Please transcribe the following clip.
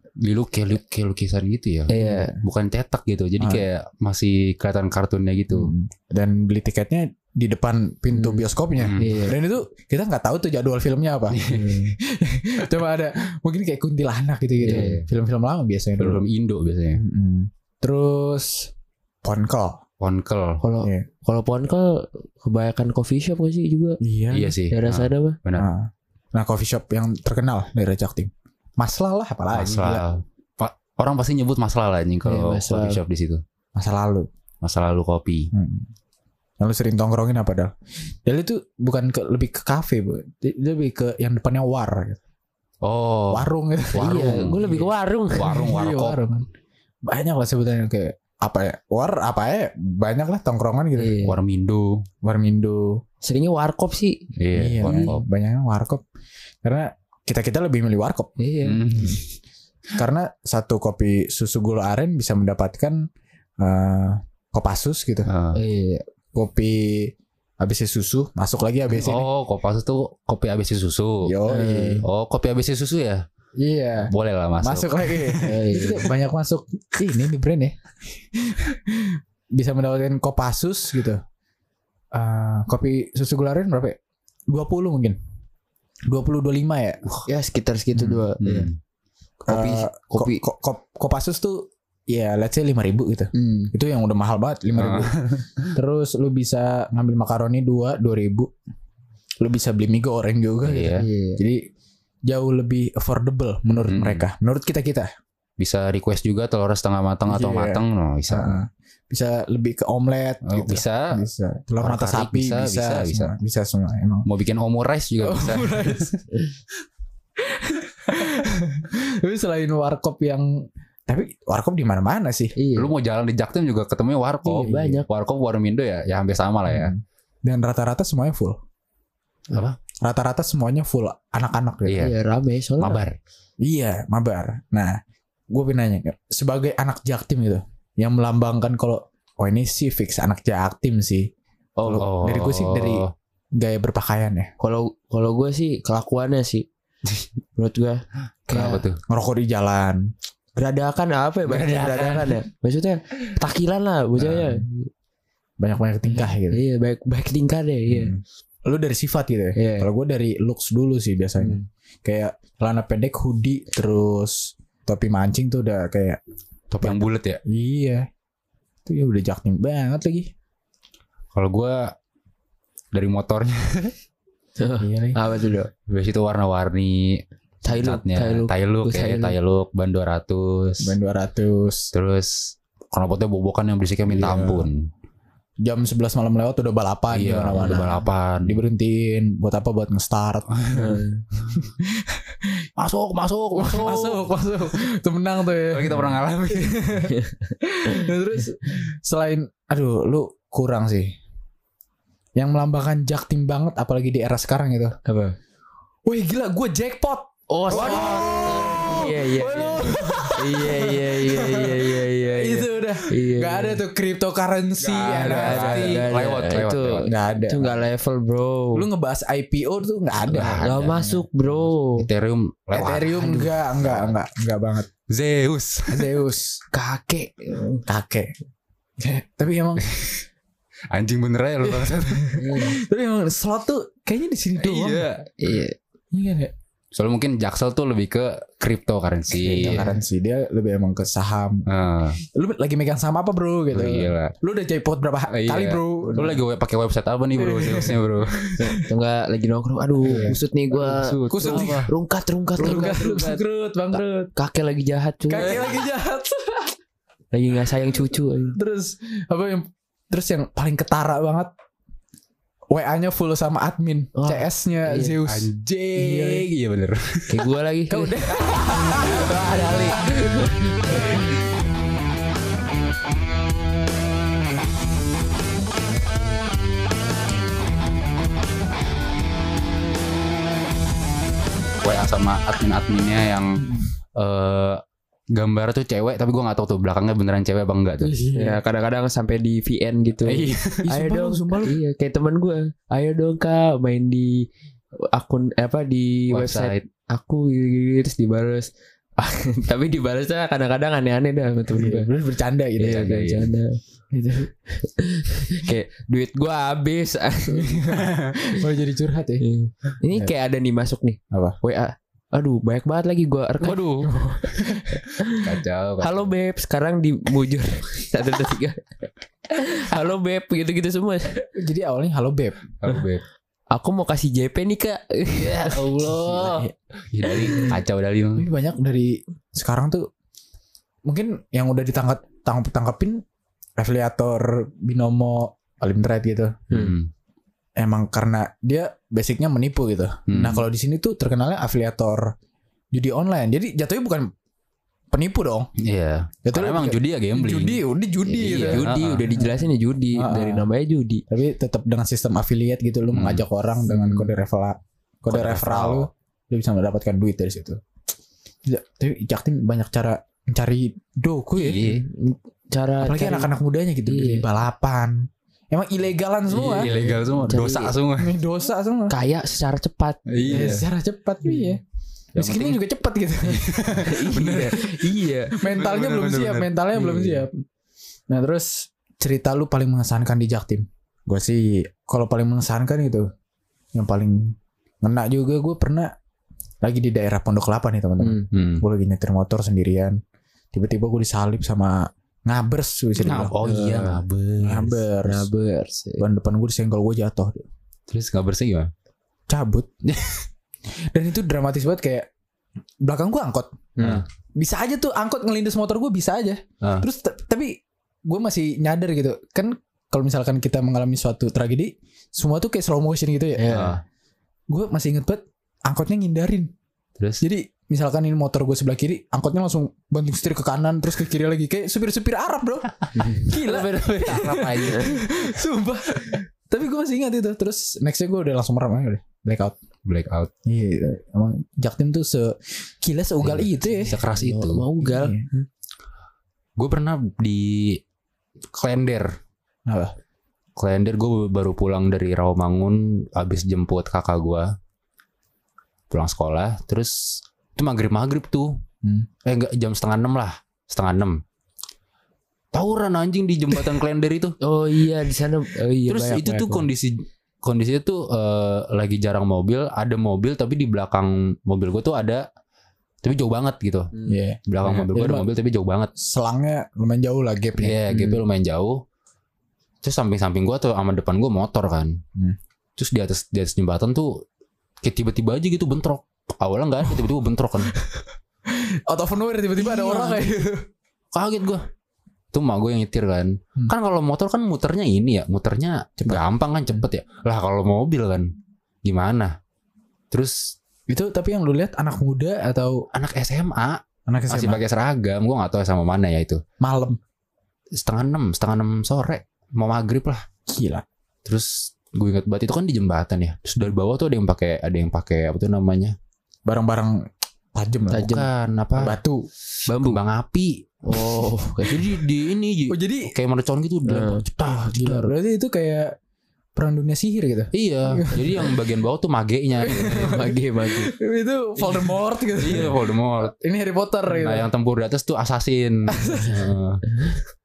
Diluk kayak luk- kayak lukisan gitu ya. Iya Bukan cetak gitu. Ah. Jadi kayak masih kelihatan kartunnya gitu. Hmm. dan beli tiketnya di depan pintu Hmm. bioskopnya Hmm. Iya dan itu kita nggak tahu tuh jadwal filmnya apa coba ada mungkin kayak kuntilanak gitu gitu Iya, iya. film-film lama biasanya dulu Belum Indo biasanya. Mm-mm. terus Ponkel Ponkel. Kalau Iya. kalau ponkel Kebanyakan coffee shop gak sih juga Iya sih. Daerah Ah, sana mah Benar. Nah, nah coffee shop yang terkenal daerah Jaktim. Maslah lah apalagi. Masa gila. lalu. Pa- orang pasti nyebut masa lalu anjing kalau Iya, masa coffee lalu. shop di situ. Masa lalu. Masa lalu kopi. Hmm. Lalu sering tongkrongin apa Dal? Dal itu bukan ke, lebih ke kafe, Bu. Dia- dia lebih ke yang depannya war, gitu. Oh, warung gitu. warung. Iya gue lebih ke warung warung Iya, warkop. warung. Banyak lah sebutannya kayak apa ya? War apa ya? Banyak lah tongkrongan gitu. Iya. Warmindo. Warmindo. Seringnya warkop sih Iya, Hmm. warkop. Banyaknya warkop. Karena kita-kita lebih milih warkop Iya Hmm. karena satu kopi susu gula aren bisa mendapatkan eh, kopasus gitu. Ah. Iya kopi habisnya susu masuk lagi habisnya Oh, kopasus tuh kopi ABC susu. yo Eh. Oh, kopi ABC susu ya? iya Boleh lah masuk, masuk. lagi Itu Iya. tuh banyak masuk Ih, ini nih brand ya bisa mendapatkan kopasus gitu Eh, kopi susu gula aren berapa ya? 20 mungkin 20 25 ya Ya sekitar segitu Hmm. dua Iya. Hmm. Kopi Eh, Kopi ko- ko- ko- kopasus tuh ya let's say 5000 gitu Hmm. itu yang udah mahal banget 5000 ribu Ah. terus lu bisa ngambil makaroni 2 2000 lu bisa beli mie goreng juga gitu. Iya. Iya. Jadi jauh lebih affordable menurut Hmm. mereka. Menurut kita kita Bisa request juga telur setengah matang atau Iya. matang, no, bisa. bisa lebih ke omelet Oh, gitu. Bisa. Bisa. Telur Orang mata kari sapi bisa, bisa bisa, bisa semua. bisa semua emang. Mau bikin omurice juga bisa. Tapi selain warkop yang tapi warkop di mana-mana sih. Iya. Lu mau jalan di Jaktim juga ketemunya warkop. Iya, banyak. Warkop Warmindo ya, ya hampir sama lah ya. Hmm. Dan rata-rata semuanya full. Apa? Rata-rata semuanya full anak-anak gitu. Iya. Iya rame soalnya Mabar. Iya, mabar. Nah, gue nanya sebagai anak jaktim gitu yang melambangkan kalau oh ini sih fix anak jaktim sih. Oh, dari gue sih dari Oh. gaya berpakaian ya. Kalau kalau gue sih kelakuannya sih menurut gue Kenapa tuh? Ngerokok di jalan. Geradakan apa ya? Beradakan. Geradakan. Geradakan ya. Maksudnya takilan lah bocahnya. kan. Banyak-banyak tingkah gitu. Iya, baik baik tingkah deh, iya. Hmm. Lu dari sifat gitu ya. Iya. Hmm. Kalau gue dari looks dulu sih biasanya. Kayak celana pendek, hoodie, terus topi mancing tuh udah kayak Top yang bulat ya. iya. Itu ya udah jaktim banget lagi. Kalau gue dari motornya Ah. iya lagi. Apa tuh, Dok? biasanya itu warna-warni Tai lu, catnya tai lu. Tailuk Gua ya Tailuk. Tailuk Ban 200 Main 200. Terus knalpotnya bobokan yang berisiknya minta Iya. ampun Jam 11 malam lewat udah balapan di Iya mana-mana. udah balapan diberhentiin buat apa buat nge-start Masuk masuk masuk Iya, masuk itu menang tuh ya Kalau Kita pernah ngalamin Nah, terus selain aduh lu kurang sih yang melambangkan jaktim banget apalagi di era sekarang gitu Apa? wih gila gue jackpot Oh, Iya, iya. Iya, iya, iya, iya, iya, iya. itu udah Iya. nggak ada tuh cryptocurrency Nggak nggak ada, ada, nggak ada. Iya, Lewat, lewat, Itu lewat. Nggak ada. itu nggak level, Bro. lu ngebahas IPO tuh nggak ada Nggak Nggak ada. masuk, Bro. Ethereum lewat Ethereum enggak enggak enggak enggak banget Zeus Zeus Kakek. kakek tapi emang Anjing bener ya lu bangsat tapi emang slot tuh kayaknya di sini doang Iya Iya. Iya kan ya? Soalnya mungkin Jaksel tuh lebih ke cryptocurrency Iya. Currency dia lebih emang ke saham. Heeh. Lu lagi megang saham apa bro gitu? Lu gila Lu udah jackpot berapa ha- Iya. kali bro? Lu lagi we- pakai website apa nih bro Zeusnya bro Itu nggak lagi nongkrong. Aduh, Iya. kusut nih gua. Kusut. Kusut Lu nih. apa? Rungkat, rungkat, lu kan rungkat, rungkat. bangkrut, bangkrut. Kakek lagi jahat, cuy. Kakek lagi jahat. Lagi nggak sayang cucu. eh. terus apa yang terus yang paling ketara banget WA-nya full sama admin, Oh, CS-nya iya. Zeus. Iya, Anjing. iya bener. Kayak gue lagi. Kau udah WA sama admin-adminnya yang eh gambar tuh cewek tapi gua nggak tahu tuh belakangnya beneran cewek apa enggak tuh. Ya kadang-kadang sampai di VN gitu. Iya. Ih, sumpah lu, Ayo dong, Iya. sumpah lu. Iya, kayak teman gue. Ayo dong kak, main di akun eh, apa di Website. website, aku gitu-gitu terus dibales. Ah, Tapi dibalasnya kadang-kadang aneh-aneh dah sama temen gue. Lu bercanda gitu. Bercanda, Iya, kayak iya. bercanda. Gitu. Kayak duit gue habis. Mau jadi curhat ya. Ini kayak ada nih masuk nih. Apa? WA. Aduh, banyak banget lagi gue rekam. Waduh. Kacau. kacau. Halo beb, sekarang di Mujur satu dua tiga. Halo beb, gitu-gitu semua. Jadi awalnya halo beb. Halo, Beb. Aku mau kasih JP nih kak. Ya Gila, Allah. ya. Ih, Dali, kacau Dali. Tapi banyak dari sekarang tuh mungkin yang udah ditangkap tangkap tangkapin afiliator binomo alim trade gitu. Hmm. Emang karena dia basicnya menipu gitu. Hmm. Nah kalau di sini tuh terkenalnya afiliator judi online. Jadi jatuhnya bukan penipu dong. Iya. Karena Jatuhnya emang bukan- judi ya gambling. judi, udah judi. Iya, gitu. judi Ah. udah dijelasin ya judi Ah. dari namanya judi. Tapi tetap dengan sistem affiliate gitu, lu Hmm. mengajak orang dengan kode referral, kode, Kode referral referral. lu, lu bisa mendapatkan duit dari situ. Tidak, tapi Jaktim banyak cara mencari doku ya. Iya. Cara Apalagi cari- anak-anak mudanya gitu Iya. dari balapan. Emang ilegalan kan semua. Iya, Ilegal semua, Jadi- dosa semua. Ini dosa semua. kaya secara cepat. Iya. Ya, secara cepat iya. Yang Miskinnya juga cepat gitu. Iya. Bener. iya. mentalnya Bener, belum bener, siap, bener. mentalnya belum Iya. siap. Nah, terus cerita lu paling mengesankan di Jaktim? Gue sih kalau paling mengesankan gitu yang paling ngena juga gue pernah lagi di daerah Pondok Kelapa nih teman-teman. Hmm. Hmm. Gue lagi nyetir motor sendirian. Tiba-tiba gue disalip sama ngabers bisa dibilang. Oh iya, ngabers. ngabers. Nabers. Ban depan gue disenggol gue jatuh. Terus ngabersnya gimana? cabut dan itu dramatis banget kayak belakang gua angkot Hmm. bisa aja tuh angkot ngelindes motor gua bisa aja Ah. terus t- tapi gua masih nyadar gitu kan kalau misalkan kita mengalami suatu tragedi semua tuh kayak slow motion gitu ya Iya. Ah, Gua masih inget banget angkotnya ngindarin Terus jadi misalkan ini motor gue sebelah kiri angkotnya langsung banting setir ke kanan terus ke kiri lagi kayak supir-supir Arab bro gila sumpah tapi gua masih ingat itu terus nextnya gua udah langsung merem aja udah blackout blackout. Iya, emang Jaktim tuh se gila seugal itu ya. Sekeras itu. Mau ugal. Iya. Gue pernah di Klender. Apa? Klender gue baru pulang dari Rawamangun habis jemput kakak gua pulang sekolah terus itu maghrib maghrib tuh Hmm. eh enggak jam setengah enam lah setengah enam tawuran anjing di jembatan Klender itu Oh iya di sana. Oh iya. terus banyak, itu banyak, tuh banyak. kondisi kondisinya tuh eh, lagi jarang mobil ada mobil tapi di belakang mobil gue tuh ada tapi jauh banget gitu Hmm. Iya. belakang Iya, mobil gue iya, ada Bang. mobil tapi jauh banget Selangnya lumayan jauh lah gapnya. Iya, Hmm. GP lumayan jauh. Terus samping-samping gua tuh sama depan gua motor kan. Hmm. Terus di atas di atas jembatan tuh kayak tiba-tiba aja gitu bentrok. Awalnya nggak ada, tiba-tiba bentrok kan. Out of nowhere tiba-tiba ada Iya. orang kayak gitu. Kaget gua. Itu emak gue yang nyetir kan. Hmm. Kan kalau motor kan muternya ini ya, muternya gampang kan cepet ya. Lah kalau mobil kan gimana? Terus Itu tapi yang lu lihat anak muda atau anak SMA anak masih SMA pakai seragam, gua nggak tahu sama mana ya itu. malam. Setengah enam, setengah enam sore, mau maghrib lah. Gila. Terus gue ingat banget itu kan di jembatan ya. Terus dari bawah tuh ada yang pakai ada yang pakai apa tuh namanya? Barang-barang tajam lah. Tajam. Bukan apa? Batu. Bambu. Kembang api. Oh. Jadi di ini j- Oh jadi kayak mercon gitu dilempar. Cetar, gila. cetar. Berarti itu kayak perang dunia sihir gitu. Iya, jadi yang bagian bawah tuh magenya. Mage mage. itu Voldemort gitu. iya, Voldemort. Ini Harry Potter gitu. Nah, yang tempur di atas tuh assassin. Heeh.